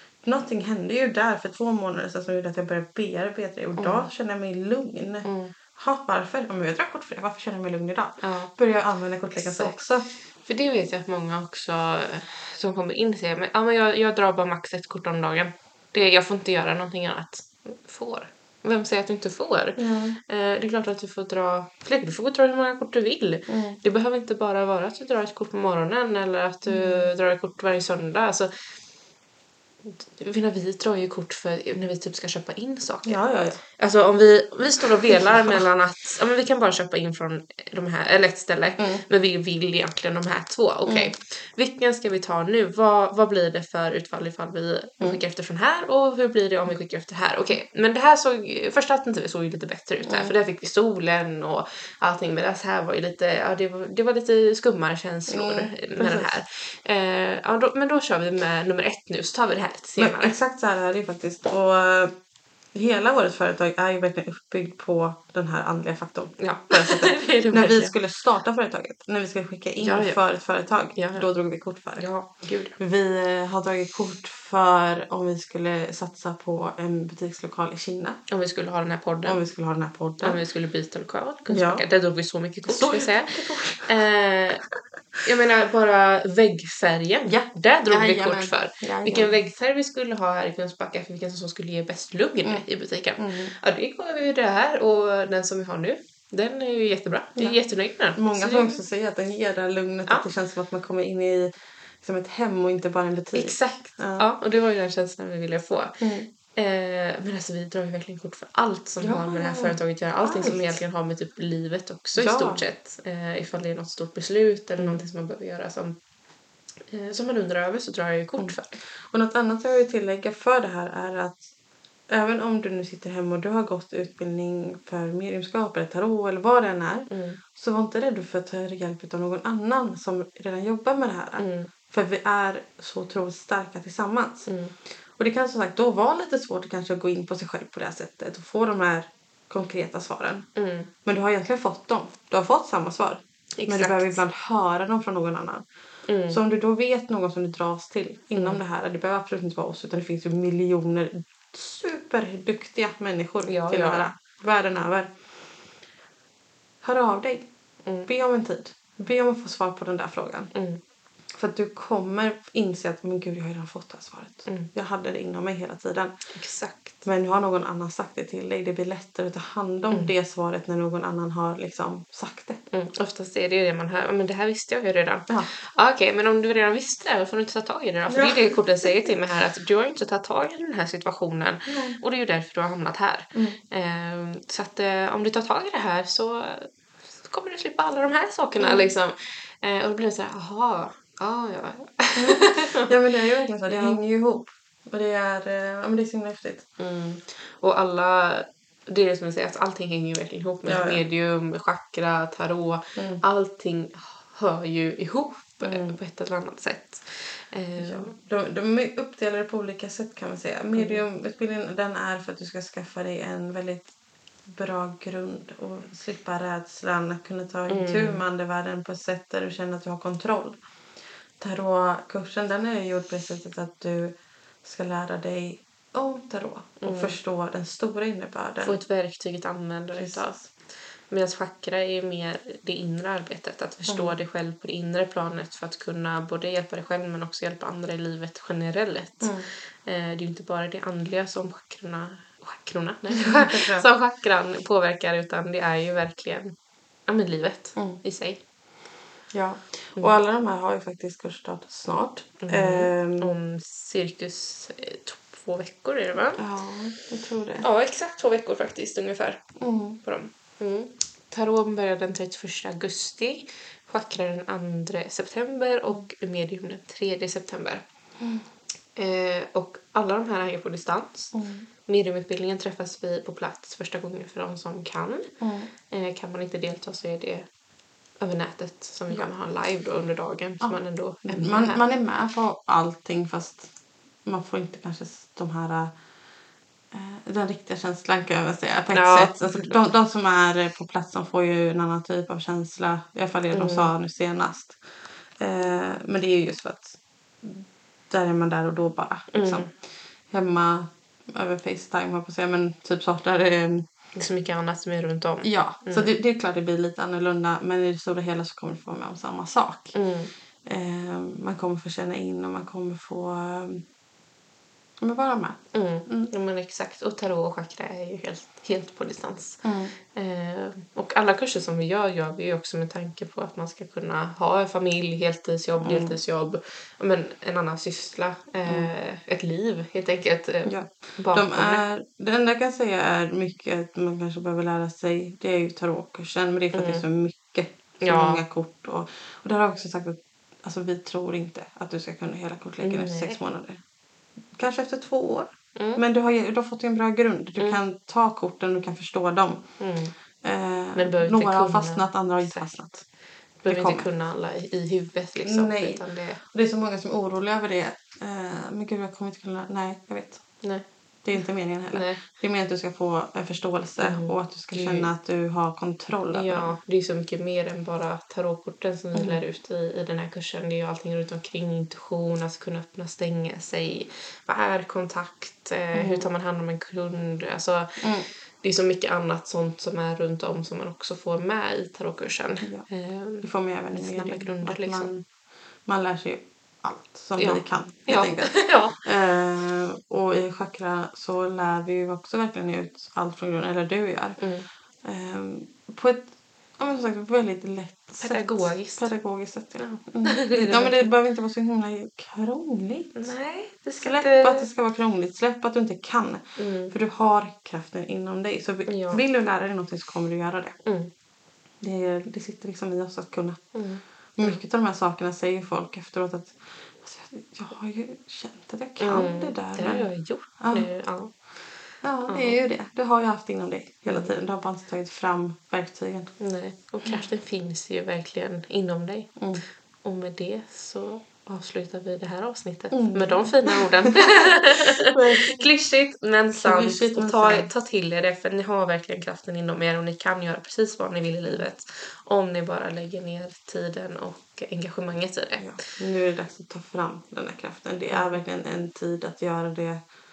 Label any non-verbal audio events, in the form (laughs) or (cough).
Någonting hände ju där för två månader sedan som gjorde att jag började bearbeta det. Och idag Mm. känner jag mig lugn. Ha, varför? Ja, men jag drack kort för det. Varför känner jag mig lugn idag? Ja. Börjar jag använda kortleken så Exakt. också. För det vet jag att många också eh, som kommer in säger men, ja, men jag, jag drar bara max ett kort om dagen. Det, jag får inte göra någonting annat. Får? Vem säger att du inte får? Eh, det är klart att du får dra fler. Du får dra hur många kort du vill. Det behöver inte bara vara att du drar ett kort på morgonen eller att du drar ett kort varje söndag. Alltså, jag menar, vi drar ju kort för när vi typ ska köpa in saker. Ja, ja, ja. Alltså om vi, vi står och velar mellan att ja, men vi kan bara köpa in från de här, eller ett ställe, Mm. men vi vill egentligen de här två. Okej, vilken ska vi ta nu? Vad, vad blir det för utfall ifall vi Mm. skickar efter från här och hur blir det om vi skickar efter här? Okej, men det här såg, första alternativet såg ju lite bättre ut Mm. där för där fick vi solen och allting men det här var ju lite, ja det var, det var lite skummare känslor Mm, med den här. Eh, ja, då, men då kör vi med nummer ett nu så tar vi det här lite senare. Men exakt så här är det ju faktiskt. Och eh, hela vårt företag är ju verkligen uppbyggt på den här andliga faktorn. Ja, På det (laughs) sättet. det när är det vi Mm, verkligen. skulle starta företaget, när vi skulle skicka in Ja, ja. för ett företag, Ja, ja. då drog vi kort för det. Ja, gud. Vi eh, har dragit kort för om vi skulle satsa på en butikslokal i Kina. Om vi skulle ha den här podden. Om vi skulle ha den här podden. Om vi skulle byta lokal, Kungsbacka. Ja. Där drog vi så mycket kort Så ska jag säga. Eh, jag menar bara väggfärgen. Ja. Där drog vi Jajamän. kort för. Jajamän. Vilken väggfärg vi skulle ha här i Kungsbacka för vilken som skulle ge bäst lugn Mm. i butiken. Ja, det gav vi ju det här och den som vi har nu. Den är ju jättebra. Vi är Ja. jättenöjda med den. Många Så det- som också säger att den ger det här lugnet, Ja. att det känns som att man kommer in i liksom ett hem och inte bara en butik. Exakt. Ja. Ja. Mm. och det var ju den känslan vi ville få. Eh, men alltså vi drar ju verkligen kort för allt som Ja. har med det här företaget att göra. Allting som Allt. egentligen har med typ livet också i Ja. Mm. stort sett. Eh, ifall det är något stort beslut eller någonting som man behöver göra som, eh, som man undrar över så drar jag ju Mm. kort för. Och något annat jag vill tillägga för det här är att även om du nu sitter hemma och du har gått utbildning för mediumskap eller tarot eller vad det än är så var inte rädd för att ta hjälp av någon annan som redan jobbar med det här. För vi är så otroligt starka tillsammans. Och det kan som sagt då vara lite svårt att kanske gå in på sig själv på det här sättet och få de här konkreta svaren. Men du har egentligen fått dem. Du har fått samma svar. Men Exakt. du behöver ibland höra dem från någon annan. Mm. Så om du då vet någon som du dras till inom det här, det behöver absolut inte vara oss utan det finns ju miljoner superduktiga människor Ja, till ja. det här världen över. Hör av dig. Mm. Be om en tid. Be om att få svar på den där frågan. För att du kommer inse att men gud, jag har ju redan fått det här svaret. Jag hade det inom mig hela tiden. Mm. Exakt. Men nu har någon annan sagt det till dig. Det blir lättare att ta hand om det svaret när någon annan har liksom sagt det. Mm. Oftast är det ju det man hör. "Ja, Men det här visste jag ju redan. Ja. Ja, Okej, men om du redan visste det, varför har du inte tagit tag i det då? För det är det kortet säger till mig här att du har ju inte tagit tag i den här situationen och det är ju därför du har hamnat här. Ehm, så att eh, om du tar tag i det här så, så kommer du slippa alla de här sakerna liksom. Eh, och då blir det så här, jaha, ja, ja. Ja men det är ju verkligen så. Det hänger ju ihop. Och det är, eh, ja, men det är så himla häftigt. Och alla, det är det som jag säger, att allting hänger ju verkligen ihop med Ja, Mm. ja. medium, chakra, tarot. Allting hör ju ihop eh, Mm. på ett eller annat sätt. Eh, De, de är uppdelade på olika sätt kan man säga. Mediumutbildningen den är för att du ska skaffa dig en väldigt bra grund och slippa rädslan. Att kunna ta itu med andevärlden på ett sätt där du känner att du har kontroll. Tarotkursen den är ju gjord på det sättet att du ska lära dig om tarot och förstå den stora innebörden. Få ett verktyg att använda dig Precis. av. Medan chakra är mer det inre arbetet, att förstå dig själv på det inre planet för att kunna både hjälpa dig själv men också hjälpa andra i livet generellt. Eh, det är ju inte bara det andliga som chakrorna, chakrorna nej, som chakran påverkar utan det är ju verkligen ja, men livet i sig. Ja. Och alla de här har ju faktiskt kursstart snart. Ehm, Om cirkus eh, t- två veckor är det va? Ja, jag tror det. Ja, exakt två veckor Mm. faktiskt ungefär. På dem. Mm. Tarot börjar den 31 augusti. Chakra den 2 september och medium den 3 september. Mm. Eh, och alla de här är ju på distans. Mediumutbildningen träffas vi på plats första gången för de som kan. Eh, kan man inte delta så är det över nätet som vi kan ha live då under dagen. Så man ändå är med Mm. Man, här. man är med på allting fast man får inte kanske s- de här eh, den riktiga känslan kan jag väl säga på ett Ja. sätt. Alltså, de, de som är eh, på plats de får ju en annan typ av känsla. I alla fall det de sa nu senast. Eh, men det är ju just för att där är man där och då bara. Liksom. Hemma över Facetime höll jag på att säga men typ startar eh, Det är så mycket annat som är runt om. Ja, så det, det är klart det blir lite annorlunda men i det stora hela så kommer du få med om samma sak. Eh, man kommer få känna in och man kommer få eh, men vara med. Mm. Ja, men exakt. Och tarot och chakra är ju helt, helt på distans. Mm. Eh, och alla kurser som vi gör gör vi ju också med tanke på att man ska kunna ha en familj, heltidsjobb, Mm. deltidsjobb, ja, men en annan syssla, eh, ett liv helt enkelt. Eh, Mm. Ja. bakom De det. är, det enda jag kan säga är mycket att man kanske behöver lära sig. Det är ju tarotkursen men det är för att det är så mycket. Så Mm. Ja. många kort. Och, och där har jag också sagt att alltså, vi tror inte att du ska kunna hela kortleken efter sex månader. Kanske efter två år. Mm. Men du har, ju- du har fått en bra grund. Du kan ta korten och du kan förstå dem. Eh, Mm. Men du behöver inte några har kunna. fastnat, andra har inte Exakt. fastnat. Du behöver inte kommer. kunna alla i, i huvudet liksom. Nej. Utan det, Och det är så många som är oroliga över det. Eh, men gud, jag kommer inte kunna... Nej, jag vet. nej. Det är inte meningen heller. Nej. Mm. Det är meningen att du ska få en förståelse och att du ska Gud. känna att du har kontroll över dem. Ja, det är så mycket mer än bara tarotkorten som Mm. vi lär ut i, i den här kursen. Det är ju allting runt omkring intuition, alltså kunna öppna och stänga sig. Vad är kontakt? Eh, Hur Mm. tar man hand om en kund? Alltså, Det är så mycket annat sånt som är runt om som man också får med i tarotkursen. Ja. Ehm, Du får med även i Snabba medium, grunder, att liksom. man, man lär sig ju allt som Ja. vi kan helt Ja. enkelt. (laughs) ja. Eh, och i chakra så lär vi ju också verkligen ut allt från grunden, eller du gör. Mm. Eh, på ett ja, men som sagt, väldigt lätt Pedagogiskt. sätt. Pedagogiskt sätt. Ja. Mm. ja, men det behöver inte vara så himla krångligt. Nej, det ska Släpp inte... att det ska vara krångligt. Släpp att du inte kan. För du har kraften inom dig. Så vi- Mm. Ja. vill du lära dig någonting så kommer du göra det. Mm. Det, det sitter liksom i oss att kunna. Mycket av de här sakerna säger folk efteråt att alltså, jag- jag har ju känt att jag kan det där. Mm. Det har men- jag gjort Ja. nu. Ja. Ja, det är ju det. Du har ju haft inom dig hela tiden. Du har bara inte tagit fram verktygen. Nej. Och Mm. kraften finns ju verkligen inom dig. Och med det så avslutar vi det här avsnittet Mm. med de fina (laughs) orden. Klyschigt men sant. Klyschigt, men och ta, sant. ta till er det för ni har verkligen kraften inom er och ni kan göra precis vad ni vill i livet. Om ni bara lägger ner tiden och engagemanget i det. Nu är det dags att ta fram den här kraften. Det är verkligen en tid att göra det.